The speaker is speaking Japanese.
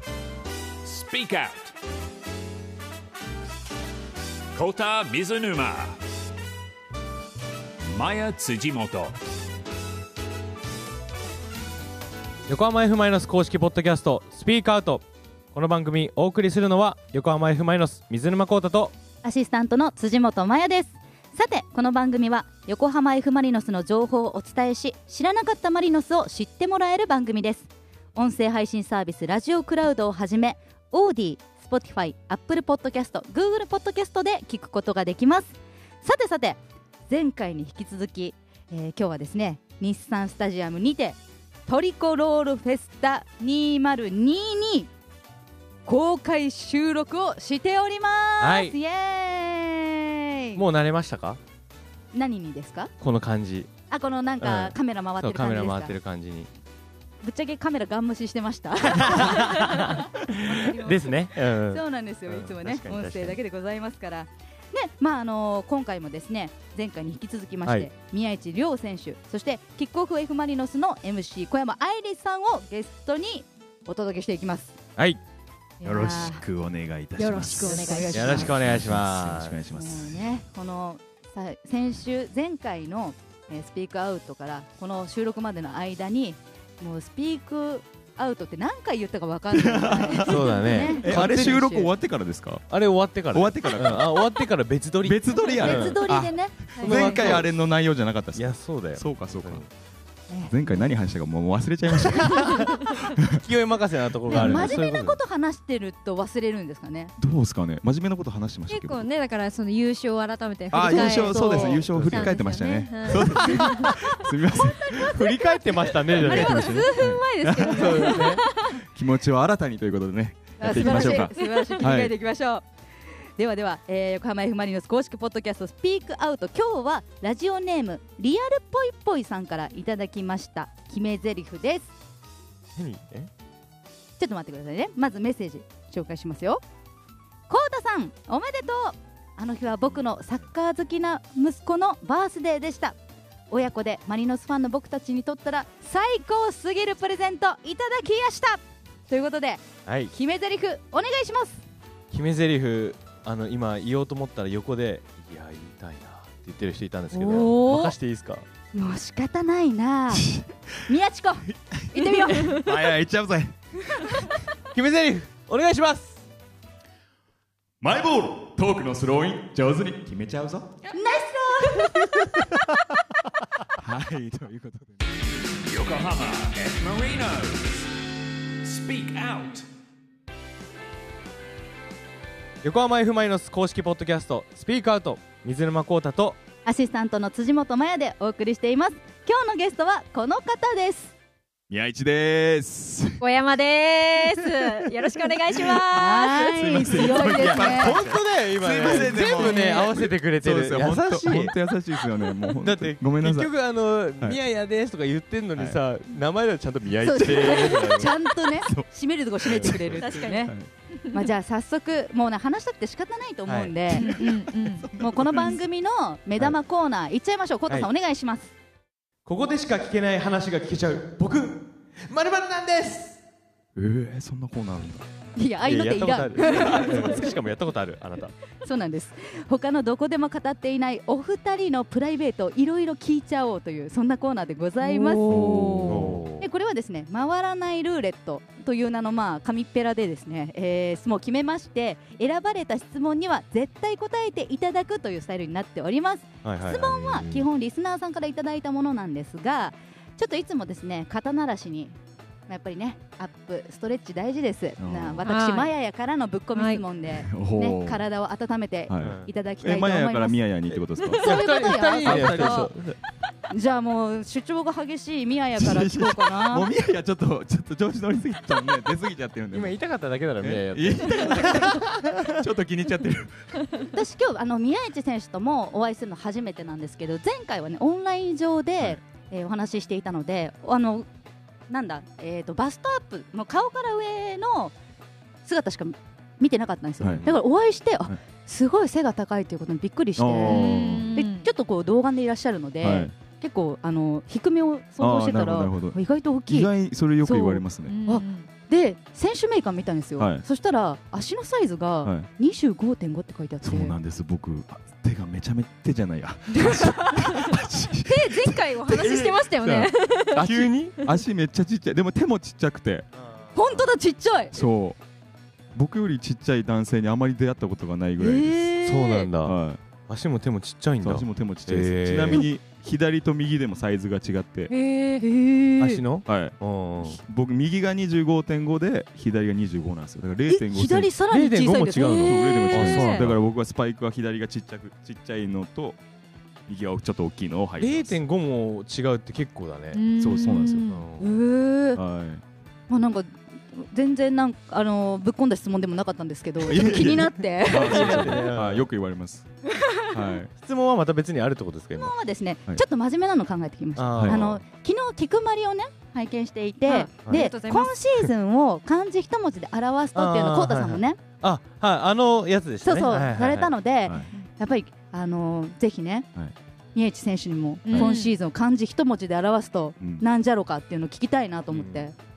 Speak Out. Kota Mizunuma. Maya Tsujimoto. 横浜 F マイナス公式ポッドキャストスピークアウトこの番組お送りするのは横浜 F マイナス水沼孝太とアシスタントの辻本真也です。さて、この番組は横浜 F ・マリノスの情報をお伝えし、知らなかったマリノスを知ってもらえる番組です。音声配信サービスラジオクラウドをはじめ、オーディ、スポティファイ、アップルポッドキャスト、グーグルポッドキャストで聞くことができます。さてさて、前回に引き続き、えー今日はですね、日産スタジアムにてトリコロールフェスタ2022公開収録をしております。はいイエーイ。もう慣れましたか何にですか？この感じあこのなんうかんカメラ回ってそうるカ感メじでラ回すってか？る感じにぶっちゃけカメラガン無視してました。 ですねうんそうなんですよ、うんいつもね確かに音確かに声だけでございますから。ねまああの今回もですね前回に引き続きまして、はい宮市亮選手そしてキックオフ F ・マリノスの MC 小山愛理さんをゲストにお届けしていきます。はいよろしくお願いいたします。よろしくお願いしますよろしくお願いしますよろしくお願いします。もうね、このさ先週前回の、えースピークアウトからこの収録までの間にもうスピークアウトって何回言ったかわか んない、そうだねえねあれ収録終わっってからですか？あれ終わってから終わってかうらん。あ終わってから別撮り別撮りやうんね。別撮りでね、あはい前回あれの内容じゃなかったでいすか。やそうだよそうかそうか。ね前回何話したかもう忘れちゃいました。勢い任せなところがあるね真面目なことと話してると忘れるんですかね。どうですかね。真面目なこと話してましたけ結ど構。ねだからその優勝を改めて振りあ返ー優勝そうです優勝振り返ってましたね。そうなんですよねすみません。振り返ってましたねじゃうんなあれいまだ数分前ですけどそうですね 気持ちを新たにということでね。やって素晴いきらまししいょうか素晴らしい切り替えていきましょう、ではでは、えー横浜 F ・マリノス公式ポッドキャストスピークアウト今日はラジオネームリアルぽいぽいさんからいただきました決め台詞です何えちょっと待ってくださいねまずメッセージ紹介しますよこうたさんおめでとうあの日は僕のサッカー好きな息子のバースデーでした親子でマリノスファンの僕たちにとったら最高すぎるプレゼントいただきやしたということではい決め台詞お願いします決め台詞あの今言おうと思ったら横でいや言いたいなって言ってる人いたんですけどおー任していいですかもう仕方ないな 宮地子行ってみよう あいやいっちゃうぜ。決め台詞お願いしますマイボールトークのスローイン上手に決めちゃうぞ。ナイス はいということで。 Yokohama F. Marinos. Speak Out. 横浜 F マイノス公式ポッドキャストスピークアウト水沼孝太とアシスタントの辻本麻也でお送りしています今日のゲストはこの方です宮市です。小山ですよろしくお願いしまはすいません強い ですね本当だよ今ねすいませんね全部ねもう合わせてくれてる優し本当本い当優しいですよね。もう本当だってごめんなさ結い。局あの「宮やです」とか言ってんのにさ名前ではちゃんと「宮井」そうってで言すうねちゃんとね締めるとこ締めてくれるっていうねはいまあじゃあ早速もうね話したくて仕方ないと思うんで、すうんうんもうこの番組の目玉コーナーいっちゃいましょうコウタさんお願いします、ここでしか聞けない話が聞けちゃう僕まるなんです えー、そんなコーナーあるんだ。い、やああいうのっていらんるしかもやったことあるあなたそうなんです他のどこでも語っていないお二人のプライベートをいろいろ聞いちゃおうというそんなコーナーでございますおーでこれはですね回らないルーレットという名のまあ紙っぺらでですね、えー、もう決めまして選ばれた質問には絶対答えていただくというスタイルになっております質問は基本リスナーさんからいただいたものなんですがちょっといつもですね肩慣らしにまあやっぱりねアップストレッチ大事ですんな私はいマヤヤからのぶっ込み質問で、おねー、体を温めてはいただきたえいとマ思ヤいヤかまらす、。ミヤヤにってことですかそういうことよ2人でやったでしそょじゃあもう主張が激しいミヤヤから聞こうか もうなミヤヤちょっとちょっと調子乗りすぎちゃうね。出過ぎちゃってるんで。今言いたかっただけだろ宮やえ って言いたかったちょっと気に入っちゃってる。私今日あの宮市選手ともお会いするの初めてなんですけど前回はねオンライン上で、はいえーお話ししていたのであのなんだ、えー、とバストアップもう顔から上の姿しか見てなかったんですよ、はいだからお会いしてあ、はいすごい背が高いということにびっくりしておーでちょっとこう童顔でいらっしゃるので、はい結構あの低めを想像してたあーならるほどなるほど意外と大き意い外それよく言われますうねんあで選手名鑑見たんですよ、はいそしたら足のサイズがはい25.5って書いてあって、そうなんです僕あ手がめちゃめちゃ手じ ゃないや足で前回お話ししてましたよね。足急に足めっちゃちっちゃいでも手もちっちゃくて本当だちっちゃいそう僕よりちっちゃい男性にあまり出会ったことがないぐらいです、えーそうなんだ、は足も手もちっちゃいい、んそうだ足も手もちっちゃいです、へーちなみに左と右でもサイズが違って、えー足のはい、うん僕右が25.5で左が25なんですよだから0.5センチ左さらに小さいんです0.5も違うのそうえー0.5あセンチそうなんだだから僕はスパイクは左がちっちゃくちっちゃいのと右がちょっと大きいのを履いてます0.5も違うって結構だね、そうそうなんですようんえー はまあなんか全然なんかあのぶっ込んだ質問でもなかったんですけどいやいや気になってい、まあそうですよねははいい、よく言われます、 はい、質問はまた別にあるってことですか今今日はですね、はいちょっと真面目なの考えてきましたあはいーあの昨日菊まりをね拝見していて、はいありでがとうございま今シーズンを漢字一文字で表すとっていうのをあーコウタさんもね、あはいあのやつでしそたうねそう、はいはいはいされたので、はいやっぱりあのーぜひね、はい宮市選手にもうん今シーズンを漢字一文字で表すとうんなんじゃろかっていうのを聞きたいなと思って、